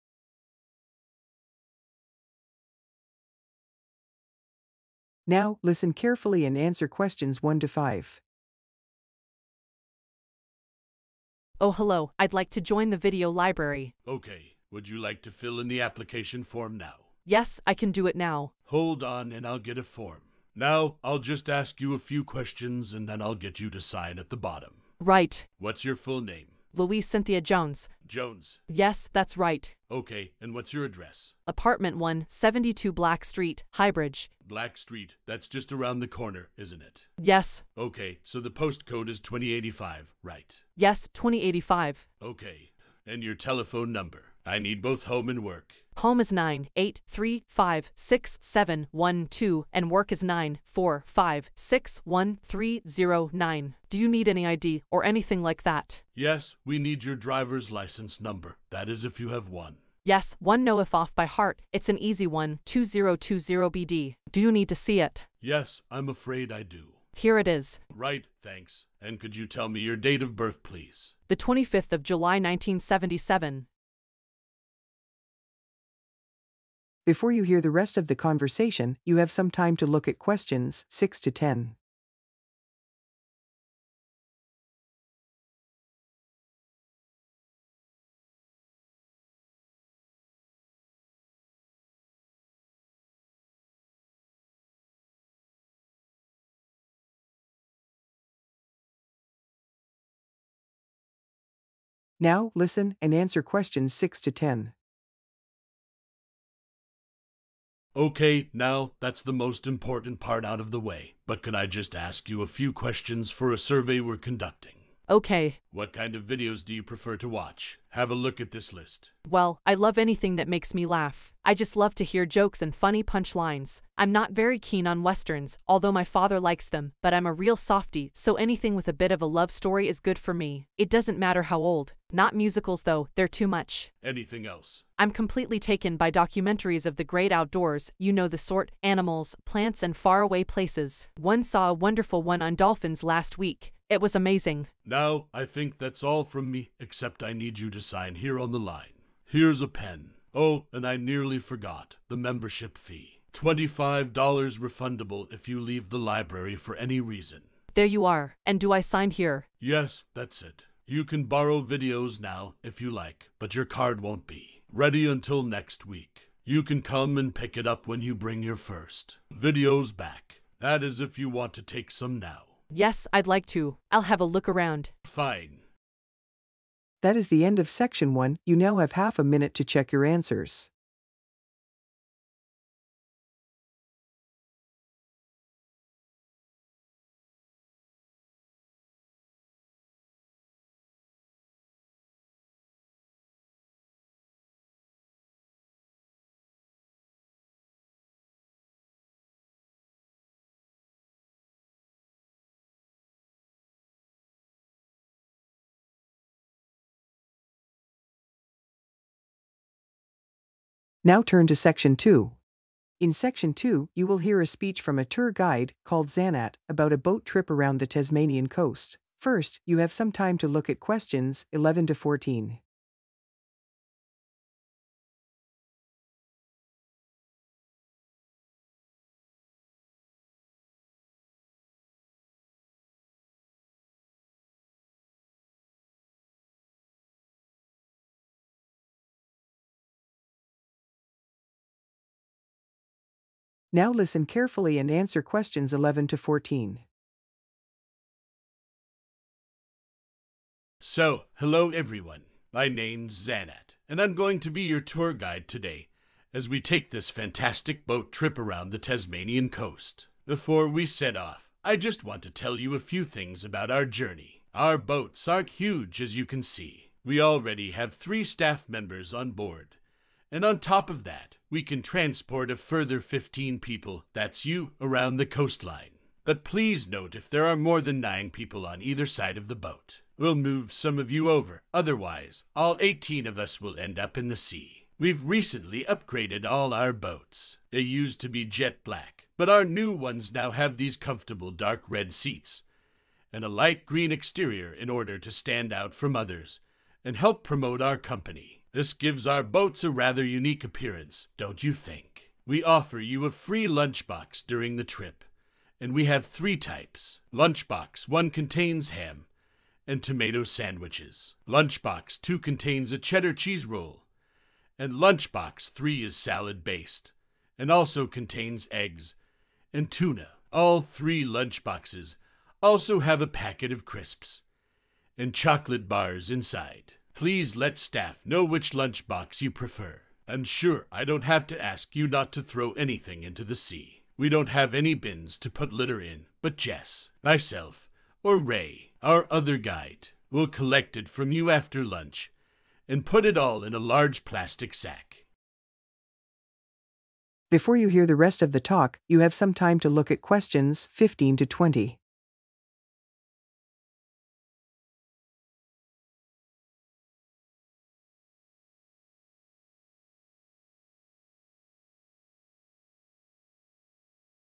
Now, listen carefully and answer questions 1 to 5. Oh, hello, I'd like to join the video library. Okay, would you like to fill in the application form now? Yes, I can do it now. Hold on and I'll get a form. Now, I'll just ask you a few questions and then I'll get you to sign at the bottom. Right, What's your full name? Louise Cynthia Jones. Jones. Yes, that's right. Okay, and what's your address? Apartment 1, 72 Black Street, Highbridge. Black Street. That's just around the corner, isn't it? Yes, Okay, so the postcode is 2085, right? yes, 2085. Okay, and your telephone number. I need both home and work. Home is 983567112 and work is 945611309. Do you need any ID or anything like that? Yes, we need your driver's license number. That is if you have one. Yes, one know if off by heart. It's an easy one, 2020BD. Do you need to see it? Yes, I'm afraid I do. Here it is. Right, thanks. And could you tell me your date of birth, please? The 25th of July 1977. Before you hear the rest of the conversation, you have some time to look at questions 6 to 10. Now, listen and answer questions 6 to 10. Okay, now that's the most important part out of the way. But can I just ask you a few questions for a survey we're conducting? Okay, What kind of videos do you prefer to watch? Have a look at this list. well, I love anything that makes me laugh. I just love to hear jokes and funny punchlines. I'm not very keen on westerns, although my father likes them, but I'm a real softie, so anything with a bit of a love story is good for me. It doesn't matter how old. Not musicals though, they're too much. Anything else? I'm completely taken by documentaries of the great outdoors, you know the sort, animals, plants, and faraway places. One saw a wonderful one on dolphins last week. It was amazing. Now, I think that's all from me, except I need you to sign here on the line. Here's a pen. Oh, and I nearly forgot the membership fee. $25 refundable if you leave the library for any reason. There you are. And do I sign here? Yes, that's it. You can borrow videos now if you like, but your card won't be ready until next week. You can come and pick it up when you bring your first videos back. That is if you want to take some now. Yes, I'd like to. I'll have a look around. Fine. That is the end of section 1. You now have half a minute to check your answers. Now turn to section 2. In section 2, you will hear a speech from a tour guide called Zanat about a boat trip around the Tasmanian coast. First, you have some time to look at questions 11 to 14. Now listen carefully and answer questions 11 to 14. So, hello everyone. My name's Zanat, and I'm going to be your tour guide today as we take this fantastic boat trip around the Tasmanian coast. Before we set off, I just want to tell you a few things about our journey. Our boats aren't huge, as you can see. We already have three staff members on board. And on top of that, we can transport a further 15 people, that's you, around the coastline. But please note if there are more than nine people on either side of the boat. We'll move some of you over, otherwise, all 18 of us will end up in the sea. We've recently upgraded all our boats. They used to be jet black, but our new ones now have these comfortable dark red seats and a light green exterior in order to stand out from others and help promote our company. This gives our boats a rather unique appearance, don't you think? We offer you a free lunchbox during the trip, and we have three types. Lunchbox 1 contains ham and tomato sandwiches. Lunchbox 2 contains a cheddar cheese roll and Lunchbox 3 is salad based and also contains eggs and tuna. All three lunchboxes also have a packet of crisps and chocolate bars inside. Please let staff know which lunchbox you prefer. I'm sure I don't have to ask you not to throw anything into the sea. We don't have any bins to put litter in, but Jess, myself, or Ray, our other guide, will collect it from you after lunch and put it all in a large plastic sack. Before you hear the rest of the talk, you have some time to look at questions 15 to 20.